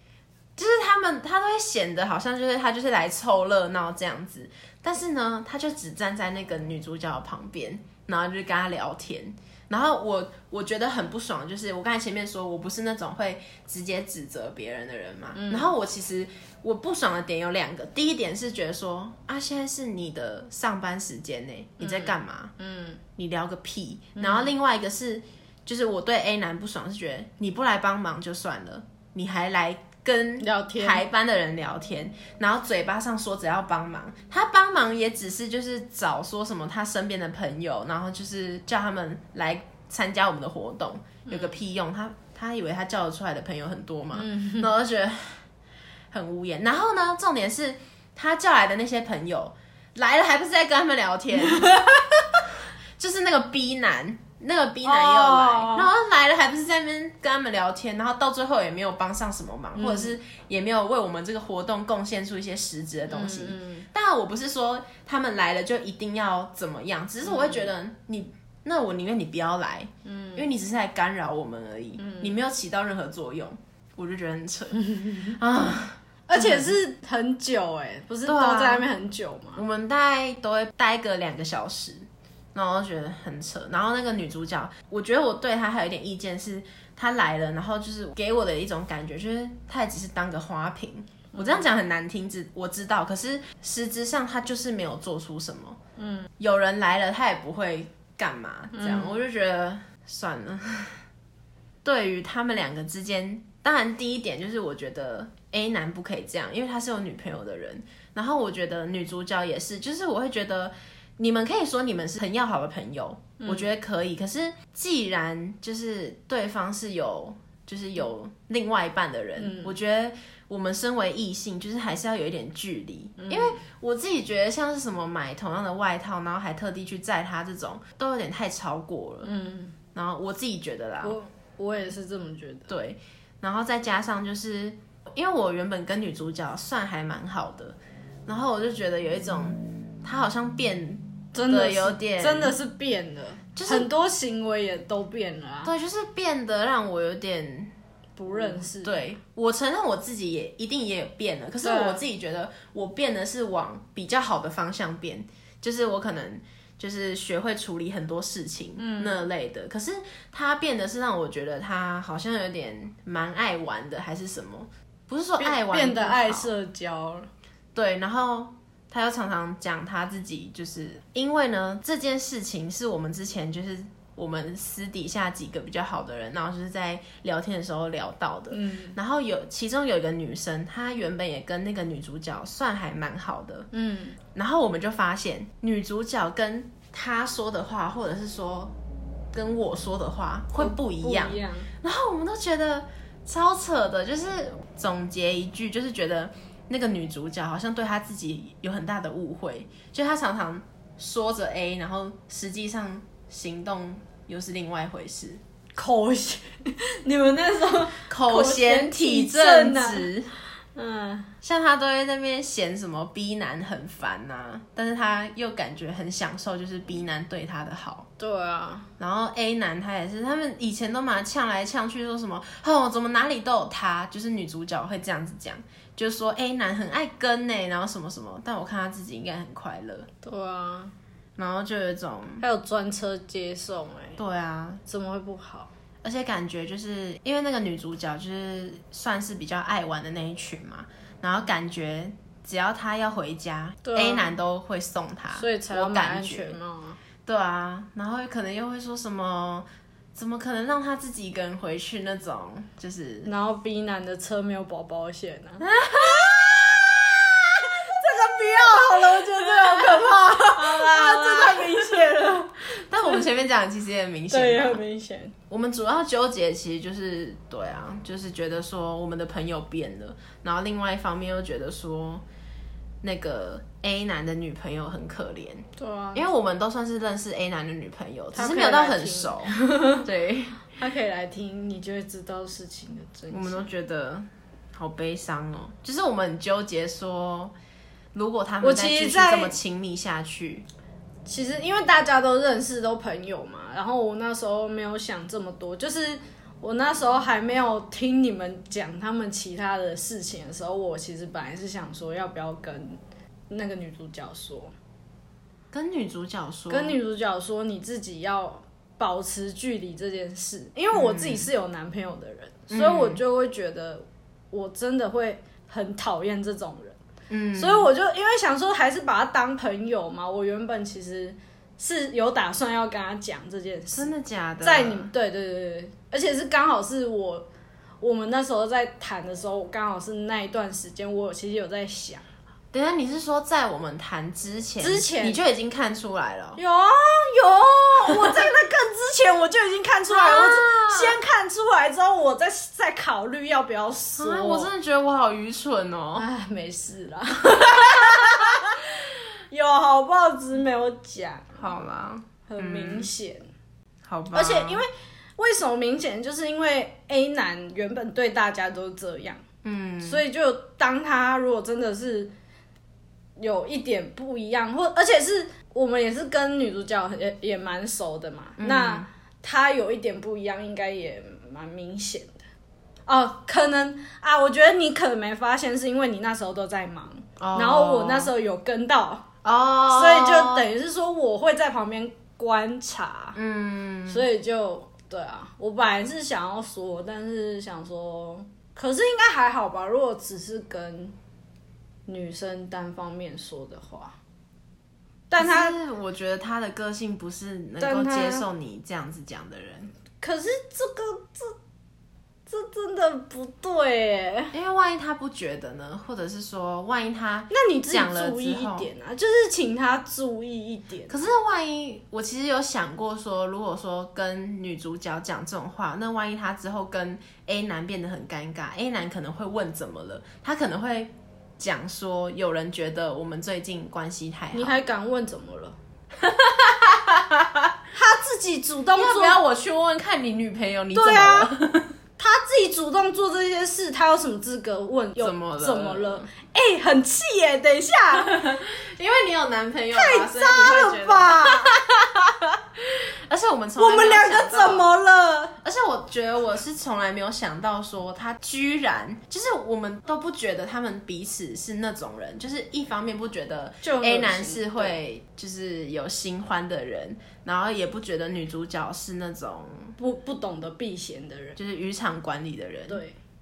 就是他们，他都会显得好像就是他就是来凑热闹这样子，但是呢，他就只站在那个女主角的旁边，然后就跟她聊天。然后我我觉得很不爽，就是我刚才前面说我不是那种会直接指责别人的人嘛。然后我其实我不爽的点有两个，第一点是觉得说啊，现在是你的上班时间呢、你在干嘛？嗯，你聊个屁。然后另外一个是，就是我对 A 男不爽是觉得你不来帮忙就算了，你还来跟聊天排班的人聊天，然后嘴巴上说只要帮忙，他帮忙也只是就是找说什么他身边的朋友，然后就是叫他们来参加我们的活动，嗯有个屁用！他他以为他叫得出来的朋友很多嘛，嗯 然后就觉得很无言。然后呢，重点是他叫来的那些朋友来了，还不是在跟他们聊天， 就是那个 B 男。那个 B 男也有来哦然后来了还不是在那边跟他们聊天，然后到最后也没有帮上什么忙，或者是也没有为我们这个活动贡献出一些实质的东西。当然，我不是说他们来了就一定要怎么样，只是我会觉得你，那我宁愿你不要来，嗯，因为你只是来干扰我们而已，你没有起到任何作用，我就觉得很扯啊。而且是很久哎、不是对都啊在那边很久吗？我们大概都会待个两个小时，然后觉得很扯。然后那个女主角，我觉得我对她还有一点意见是，她来了，然后就是给我的一种感觉，就是她也只是当个花瓶。我这样讲很难听，知我知道，可是实质上她就是没有做出什么。嗯，有人来了，她也不会干嘛，这样、我就觉得算了。 对于他们两个之间，当然第一点就是我觉得 A 男不可以这样，因为他是有女朋友的人。然后我觉得女主角也是，就是我会觉得你们可以说你们是很要好的朋友，我觉得可以。可是既然就是对方是有就是有另外一半的人，我觉得我们身为异性，就是还是要有一点距离，因为我自己觉得像是什么买同样的外套，然后还特地去载他这种，都有点太超过了。嗯，然后我自己觉得啦，我我也是这么觉得，对，然后再加上就是因为我原本跟女主角算还蛮好的，然后我就觉得有一种她好像变，真的对是有点真的是变了，就是很多行为也都变了啊，对，就是变得让我有点，不认识，对我承认我自己也一定也有变了，可是对我自己觉得我变的是往比较好的方向变，就是我可能。就是学会处理很多事情嗯那类的，可是她变得是让我觉得她好像有点蛮爱玩的，还是什么？不是说变爱玩变得不爱好社交了，对，然后他又常常讲他自己，就是因为呢这件事情是我们之前就是我们私底下几个比较好的人，然后就是在聊天的时候聊到的。嗯然后有其中有一个女生，她原本也跟那个女主角算还蛮好的，嗯，然后我们就发现女主角跟她说的话，或者是说跟我说的话会不一样不。一样，然后我们都觉得超扯的，就是总结一句，就是觉得那个女主角好像对她自己有很大的误会，就她常常说着 A，然后实际上行动又是另外一回事，口嫌， 你们那时候，口嫌嫌体体正正啊直。嗯，像她都会在那边嫌什么 B 男很烦呐、但是她又感觉很享受，就是 B 男对她的好。对啊，然后 A 男他也是，他们以前都嘛呛来呛去，说什么哦，怎么哪里都有他，就是女主角会这样子讲，就说哎、男很爱跟呢、然后什么什么，但我看他自己应该很快乐，对啊，然后就有一种还有专车接送、哎，对啊，怎么会不好？而且感觉就是因为那个女主角就是算是比较爱玩的那一群嘛，然后感觉只要她要回家、对啊 a 男都会送她，所以才要我买感安觉全帽啊。对啊，然后可能又会说什么，怎么可能让她自己一个人回去那种，就是然后 B 男的车没有保保险 啊，不要好了，我觉得这个好可怕，好啊啦， 这太明显了，但我们前面讲的其实也很明 显，啊对，也很明显。我们主要纠结其实就是对啊，就是觉得说我们的朋友变了，然后另外一方面又觉得说那个 A 男的女朋友很可怜，对啊，因为我们都算是认识 A 男的女朋友，只他是可以没有到来很听熟。 对，他可以来听，你就会知道事情的真我们相。都觉得好悲伤哦，就是我们很纠结说，如果他我们再其实继续在这么亲密下去，其实因为大家都认识，都朋友嘛，然后我那时候没有想这么多，就是我那时候还没有听你们讲他们其他的事情的时候，我其实本来是想说要不要跟那个女主角说，跟女主角说，跟女主角说你自己要保持距离这件事，因为我自己嗯是有男朋友的人，所以我就会觉得我真的会很讨厌这种人。嗯，所以我就因为想说还是把他当朋友嘛，我原本其实是有打算要跟他讲这件事，真的假的？在你对对对对，而且是刚好是我我们那时候在谈的时候，刚好是那一段时间，我其实有在想，等一下，你是说在我们谈之前，之前你就已经看出来了？有啊有，我在那更之前我就已经看出来，啊我只先看出来之后，我再再考虑要不要说，啊，我真的觉得我好愚蠢哦！哎，没事啦。 有好报纸没有讲，好啦，很明显。嗯好吧。而且因为为什么明显，就是因为 A 男原本对大家都这样，嗯，所以就当他如果真的是有一点不一样，或而且是我们也是跟女主角也也蛮熟的嘛，嗯那他有一点不一样，应该也蛮明显的。哦，可能啊，我觉得你可能没发现，是因为你那时候都在忙，哦然后我那时候有跟到，哦，所以就等于是说我会在旁边观察，嗯，所以就对啊，我本来是想要说，但是想说，可是应该还好吧。如果只是跟女生单方面说的话，但他可是我觉得他的个性不是能够但他接受你这样子讲的人，可是这个这这真的不对耶。因为万一他不觉得呢，或者是说万一他，那你自己讲了注意之后一点啊，就是请他注意一点。可是万一我其实有想过说，如果说跟女主角讲这种话，那万一他之后跟 A 男变得很尴尬，A 男可能会问怎么了，他可能会讲说有人觉得我们最近关系太好，你还敢问怎么 了？他自己主动要做不要我去问问看你女朋友你怎么对了？啊， 他自己主动做这些事，他有什么资格问有怎么了怎么了？哎、很气耶、等 一下，因为你有男朋友嘛，太杀了！吧！而且我们从我来没们有两个想怎到？么了？而且我觉得我是从来没有想到说他居然就是我们都不觉得他们彼此是那种人，就是一方面不觉得就很恶 A 心男是会就是有新欢的人，然后也不觉得女主角是那种不不懂得避嫌的人，就是渔场管理的人，对。嗯